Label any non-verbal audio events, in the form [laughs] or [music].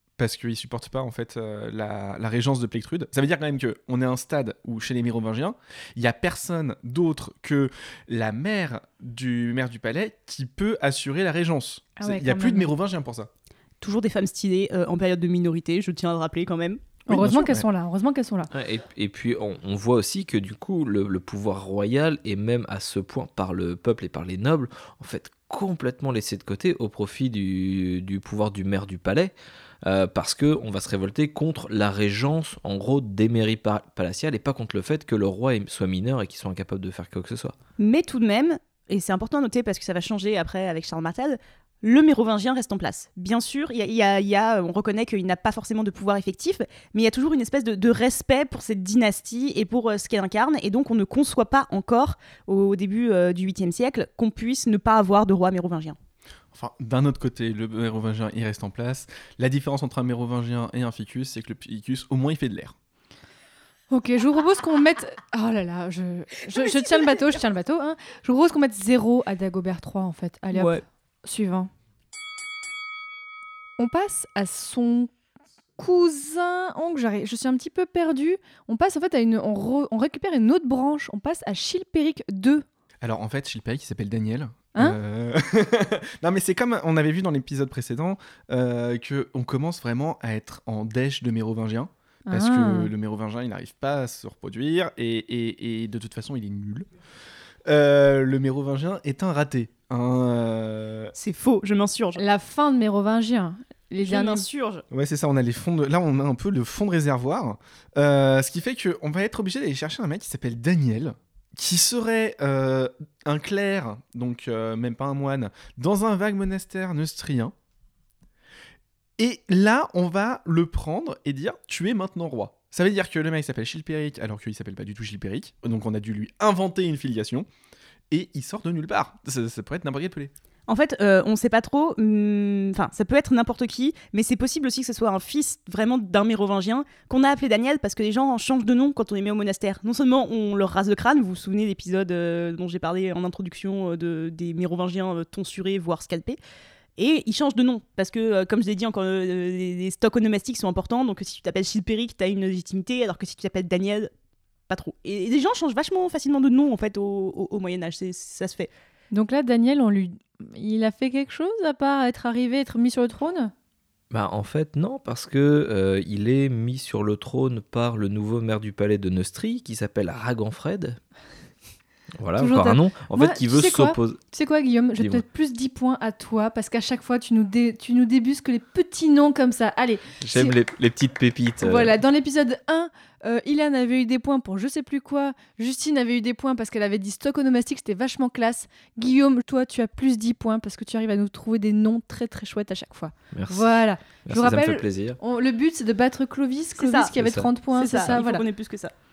parce qu'il supporte pas en fait euh, la, la régence de Plectrude. Ça veut dire quand même que on est à un stade où chez les Mérovingiens, il y a personne d'autre que la mère du maire du palais qui peut assurer la régence. Ah C'est- ouais, il y a plus de. Mérovingiens pour ça. Toujours des femmes stylées euh, en période de minorité, je tiens à le rappeler quand même. Oui, heureusement qu'elles ouais. sont là. Heureusement qu'elles sont là. Et, et puis on, on voit aussi que du coup le, le pouvoir royal est même à ce point par le peuple et par les nobles en fait complètement laissé de côté au profit du, du pouvoir du maire du palais. euh, parce que on va se révolter contre la régence en gros des mairies pa- palatiales et pas contre le fait que le roi soit mineur et qu'il soit incapable de faire quoi que ce soit. Mais tout de même, et c'est important à noter parce que ça va changer après avec Charles Martel, le mérovingien reste en place. Bien sûr, il y a, il y a- il y a- on reconnaît qu'il n'a pas forcément de pouvoir effectif, mais il y a toujours une espèce de, de respect pour cette dynastie et pour euh, ce qu'elle incarne, et donc on ne conçoit pas encore, au début euh, du 8e siècle, qu'on puisse ne pas avoir de roi mérovingien. Enfin, d'un autre côté, le mérovingien il reste en place. La différence entre un mérovingien et un ficus, c'est que le ficus, au moins, il fait de l'air. Ok, je vous propose qu'on mette. Oh là là, je, je, je tiens le bateau, je tiens le bateau. Hein. Je vous propose qu'on mette 0 à Dagobert 3 en fait. Allez hop, suivant. On passe à son cousin oncle. j'arrive- Je suis un petit peu perdue. On passe en fait à une. On, re- on récupère une autre branche. On passe à Chilpéric 2. Alors en fait, Chilpéric, il s'appelle Daniel. Hein Euh, [laughs] non mais c'est comme on avait vu dans l'épisode précédent euh, que on commence vraiment à être en dèche de mérovingiens Parce Ah. que le mérovingien, il n'arrive pas à se reproduire et, et- et de toute façon, il est nul. Euh, le mérovingien est un raté. Un, euh, C'est faux, je m'insurge. La fin de Mérovingien. Les Je derniers. m'insurge. Ouais, c'est ça, on a les fonds de... Là, on a un peu le fond de réservoir. Euh, ce qui fait qu'on va être obligé d'aller chercher un mec qui s'appelle Daniel, qui serait euh, un clerc, donc euh, même pas un moine, dans un vague monastère neustrien. Et là, on va le prendre et dire Tu es maintenant roi. Ça veut dire que le mec s'appelle Chilpéric, alors qu'il s'appelle pas du tout Chilpéric. Donc on a dû lui inventer une filiation. Et il sort de nulle part. Ça, ça pourrait être n'importe quel pelé. En fait, euh, on sait pas trop. hum, Enfin, ça peut être n'importe qui, mais c'est possible aussi que ce soit un fils vraiment d'un mérovingien qu'on a appelé Daniel parce que les gens changent de nom quand on les met au monastère. Non seulement on leur rase le crâne, vous vous souvenez de l'épisode euh, dont j'ai parlé en introduction euh, de, des mérovingiens tonsurés, voire scalpés. Et ils changent de nom parce que, euh, comme je l'ai dit encore, euh, les, les stocks onomastiques sont importants. Donc, si tu t'appelles Chilpéric, t'as une légitimité, alors que si tu t'appelles Daniel, pas trop. Et, les gens changent vachement facilement de nom en fait au, au- au Moyen Âge. C'est- Ça se fait. Donc là, Daniel, on lui... il a fait quelque chose à part être arrivé, être mis sur le trône? Bah en fait non parce que euh, il est mis sur le trône par le nouveau maire du palais de Neustrie qui s'appelle Raganfred. Voilà Toujours encore un nom en Moi, fait qui veut s'opposer. Tu sais quoi, Guillaume? Je vais peut-être plus 10 points à toi parce qu'à chaque fois, tu nous, dé- tu nous débusques les petits noms comme ça. Allez, J'aime les, les petites pépites. euh, Voilà, dans l'épisode 1, euh, Ilan avait eu des points pour je sais plus quoi. Justine avait eu des points parce qu'elle avait dit stock onomastique, c'était vachement classe. Guillaume, toi, tu as plus 10 points parce que tu arrives à nous trouver des noms très très chouettes à chaque fois. Merci. Voilà. Merci, vous ça me rappelle- fait plaisir. On- le but, c'est de battre Clovis. Clovis ça. qui avait C'est ça. 30 points, c'est ça, il faut voilà. qu'on ait plus que ça.